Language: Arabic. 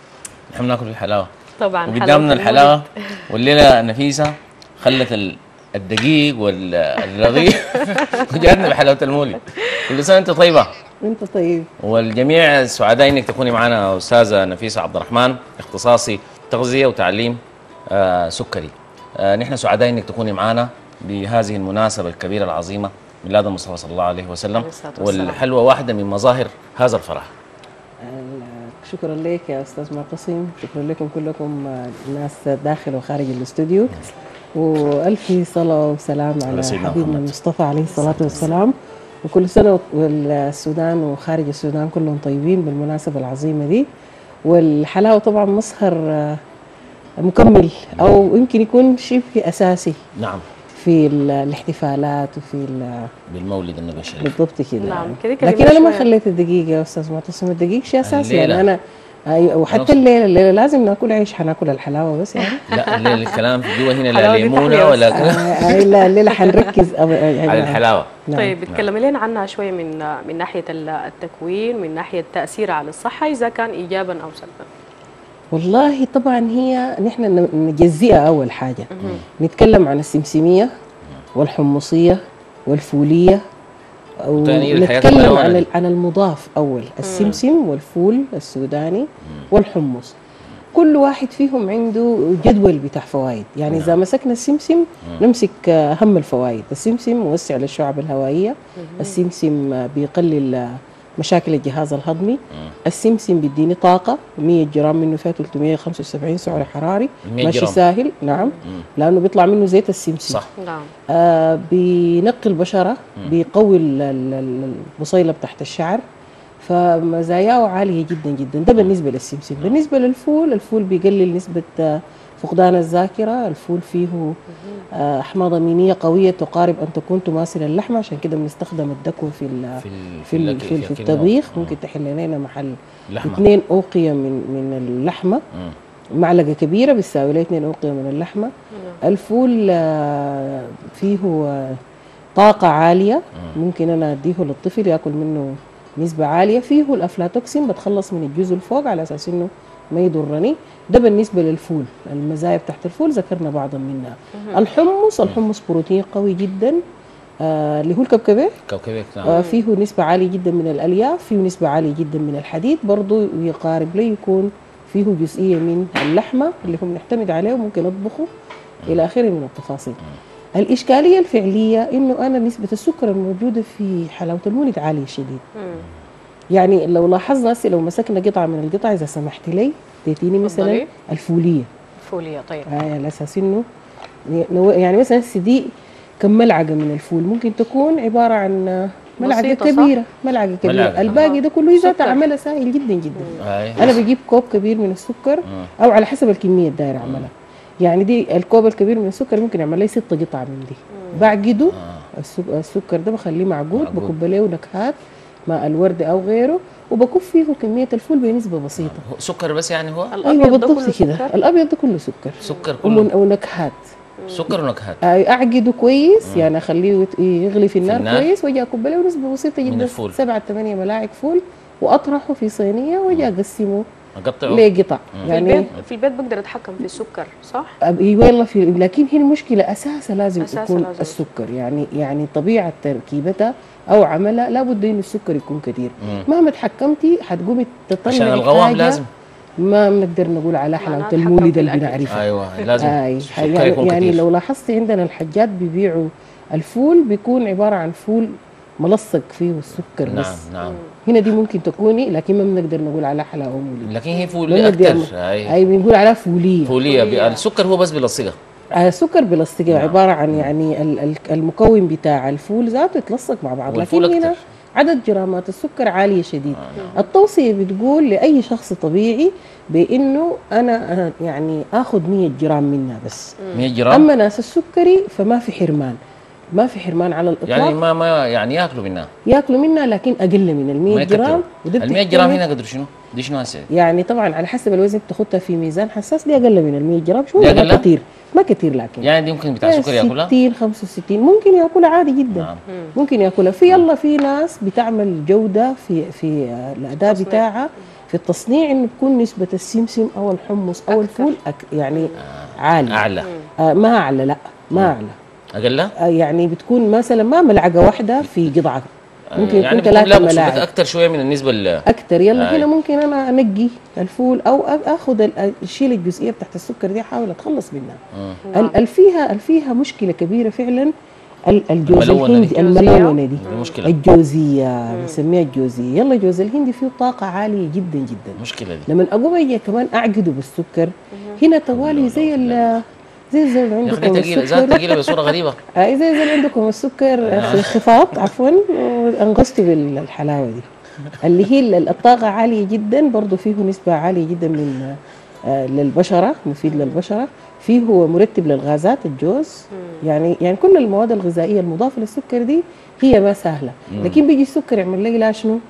نحن ناكل في الحلاوة. طبعا وقدامنا الحلاوة والليلة نفيسة خلت ال- الدقيق والرغيف وجاتنا بحلاوة المولد كل سنة انت طيبة. انت طيب. والجميع سعداء إنك تكوني معنا أستاذة نفيسة عبد الرحمن اختصاصي تغذية وتعليم آه سكري. آه نحن سعداء إنك تكوني معنا بهذه المناسبة الكبيرة العظيمة ميلاد المصطفى صلى الله عليه وسلم. عليه الصلاة والسلام. والحلوة واحدة من مظاهر هذا الفرح. ال- شكرا لك يا أستاذ معتصم شكرا لكم كلكم آه، الناس داخل وخارج الاستوديو. وألف صلاة وسلام على حبيبنا. المصطفى عليه الصلاة والسلام. وكل سنة والسودان وخارج السودان كلهم طيبين بالمناسبة العظيمة دي. والحلاوة طبعا مصهر آه، مكمل أو يمكن يكون شبه أساسي. نعم. في ال- الاحتفالات وفي ال- بالمولد النبي الشريف بالضبط كده نعم،. كده كلمة لكن أنا ما. خليت الدقيق يا أستاذ معتصم الدقيق شيء اساسي. يعني أنا أيوة وحتى. الليلة الليلة لازم ناكل عيش حناكل الحلاوة بس يعني لا الليلة الكلام في جوا هنا لا ليمونة ولا آه، آه، لا الليلة حنركز أو- يعني على الحلاوة نعم. طيب اتكلمي لنا عنها شوية من من ناحية ال- التكوين من ناحية تأثيرها على الصحة إذا كان ايجابا أو سلبا والله طبعا هي نحن نجزئها أول حاجة. نتكلم عن السمسمية والحمصية والفولية ونتكلم عن عن المضاف أول السمسم والفول السوداني والحمص. كل واحد فيهم عنده جدول بتاع فوائد يعني إذا مسكنا السمسم نمسك آه، اهم الفوائد السمسم موسع للشعب الهوائية. السمسم آه، بيقلل آه، مشاكل الجهاز الهضمي السمسم بيديني طاقة 100 جرام منه فيها 375 سعر حراري 100 ماشي جرام. ساهل نعم. لأنه بيطلع منه زيت السمسم. صح. نعم. آه بينقي البشرة بيقوي ال- ال- ال- البصيله تحت الشعر. فمزاياه عالية جدا جدا. ده بالنسبة للسمسم. بالنسبة للفول الفول بيقلل نسبة آه، فقدان الذاكرة الفول فيه آه، أحماض أمينية قوية تقارب أن تكون تماثل اللحمه عشان كده بنستخدم الدكو في ال- في ال- في ال- الأكل، في, في. الطبيخ. ممكن تحل لنا محل لحمة. اثنين أوقية من من اللحمة. مم. معلقة كبيرة بتساوي لها اثنين أوقية من اللحمة. الفول آه، فيه آه، طاقة عالية. ممكن أنا أديه للطفل يأكل منه نسبة عالية. فيه الأفلاتوكسين بتخلص من الجزء الفوق على أساس إنه ما يضرني. ده بالنسبة للفول المزايا بتاعت الفول ذكرنا بعضا منها. الحمص الحمص بروتين قوي جدا آه، اللي هو الكبكبة. كوكبك آه، نعم فيه نسبة عالية جدا من الألياف فيه نسبة عالية جدا من الحديد برضو يقارب لي يكون فيه جزئية من اللحمة اللي هو بنعتمد عليه وممكن أطبخه إلى آخره من التفاصيل. الإشكالية الفعلية إنه أنا نسبة السكر الموجودة في حلاوة المولد عالية شديد. مم. يعني لو لاحظنا هسه لو مسكنا قطعة من القطع إذا سمحت لي تديني مثلا تفضلي. الفولية فوليه طيب. آه على أساس إنه نو- يعني مثلا هسه دي كم ملعقة من الفول؟ ممكن تكون عبارة عن ملعقة بسيطة، صح؟ كبيرة ملعقة كبيرة. ملعقة. الباقي ده كله ذاته سكر. عملها سهل جدا جدا. أي. أنا بجيب كوب كبير من السكر أو على حسب الكمية الدايره أعملها. يعني دي الكوب الكبير من السكر ممكن أعمل لي ست قطع من دي. بعقده السك- السكر ده بخليه معقود معقود. بكب له نكهات مع الورد أو غيره وبكب فيه كمية الفول بنسبة بسيطة. هو سكر بس يعني هو؟ الأبيض أيوه ده بالضبط كله كده. سكر؟ الأبيض ده كله سكر. سكر كله. ونكهات. سكر ونكهات. اعقده كويس يعني أخليه يغلي في النار, النار. كويس وأجي أكب له نسبه بسيطة من جدا. الفول. سبعة ثمانية ملاعق فول وأطرحه في صينية وأجي أقسمه أقطعه. لقطع في يعني البيت في البيت بقدر أتحكم في السكر صح؟ أيوه والله في لكن هي المشكلة أساسا لازم أساساً يكون لازم. السكر. يعني يعني طبيعة تركيبتها أو عملها لابد انه السكر يكون كثير. مم. مهما تحكمتي حتقومي تطلعي عشان القوام حاجة لازم. ما بنقدر نقول على حلاوه المولد اللي الأكل. بنعرفها أيوه لازم. اي السكر يعني, يكون يعني كتير لو لاحظتي عندنا الحاجات بيبيعوا الفول بيكون عبارة عن فول ملصق فيه السكر نعم بس. نعم. هنا دي ممكن تكوني لكن ما بنقدر نقول على حلاوه مولد لكن هي فولية أكثر أي. بنقول عليها فولية. فولية. فولية. السكر هو بس بيلصقها آه، سكر بلاستيكي نعم. عبارة عن يعني ال- ال- المكون بتاع الفول ذاته يتلصق مع بعض لكن هنا أكتر. عدد جرامات السكر عالية شديد. التوصية بتقول لأي شخص طبيعي بإنه أنا أنا يعني آخذ 100 جرام منها بس. 100 جرام؟ أما ناس السكري فما في حرمان. ما في حرمان على الإطلاق. يعني ما ما يعني يأكلوا منها؟ يأكلوا منها لكن أقل من ال ما 100 يكتروا جرام ال 100 جرام هنا قدر شنو؟ دي شنو هسه؟ يعني طبعا على حسب الوزن بتاخدها في ميزان حساس دي أقل من ال 100 جرام. شو دي ولا أقل؟ كثير ما كثير لكن. يعني دي ممكن بتاع سكر ياكلها؟ 60 65 ممكن ياكلها عادي جدا. نعم. ممكن ياكلها. في يلا في ناس بتعمل جودة في في آه، الاداء. بتاعها في التصنيع انه تكون نسبة السمسم أو الحمص أو أكثر. الفول أك يعني عالية. أعلى. آه ما أعلى لا ما أعلى. أقل آه يعني بتكون مثلا ما ملعقة واحدة في قطعة. ممكن يعني يكون مقصودات ملاعق أكثر شوية من النسبة ل أكثر يلا آي. هنا ممكن أنا انقي الفول أو أ- أخذ ال- أشيل الجزئية بتاعت السكر دي أحاول أتخلص منها. نعم. ال- ال فيها ال فيها مشكلة كبيرة فعلا ال- الجوز الملونة دي. الهندي الملونة دي. دي مشكلة. الجوزية بنسميها الجوزية. يلا جوز الهندي فيه طاقة عالية جدا جدا. المشكلة دي. لما أقوم أجي كمان اعقده بالسكر هنا توالي زي ال زي زي اللي يا أخي عندكم السكر. ثقيله بصورة غريبة. آه، زي زي اللي عندكم السكر في انخفاض عفوا. انغصته بالحلاوة دي. اللي هي ال- الطاقة عالية جدا برضه فيه نسبة عالية جدا من آه، للبشرة مفيد للبشرة. فيه هو مرتب للغازات الجوز. يعني يعني كل المواد الغذائية المضافة للسكر دي هي ما سهلة. لكن بيجي السكر يعمل لي لا شنو؟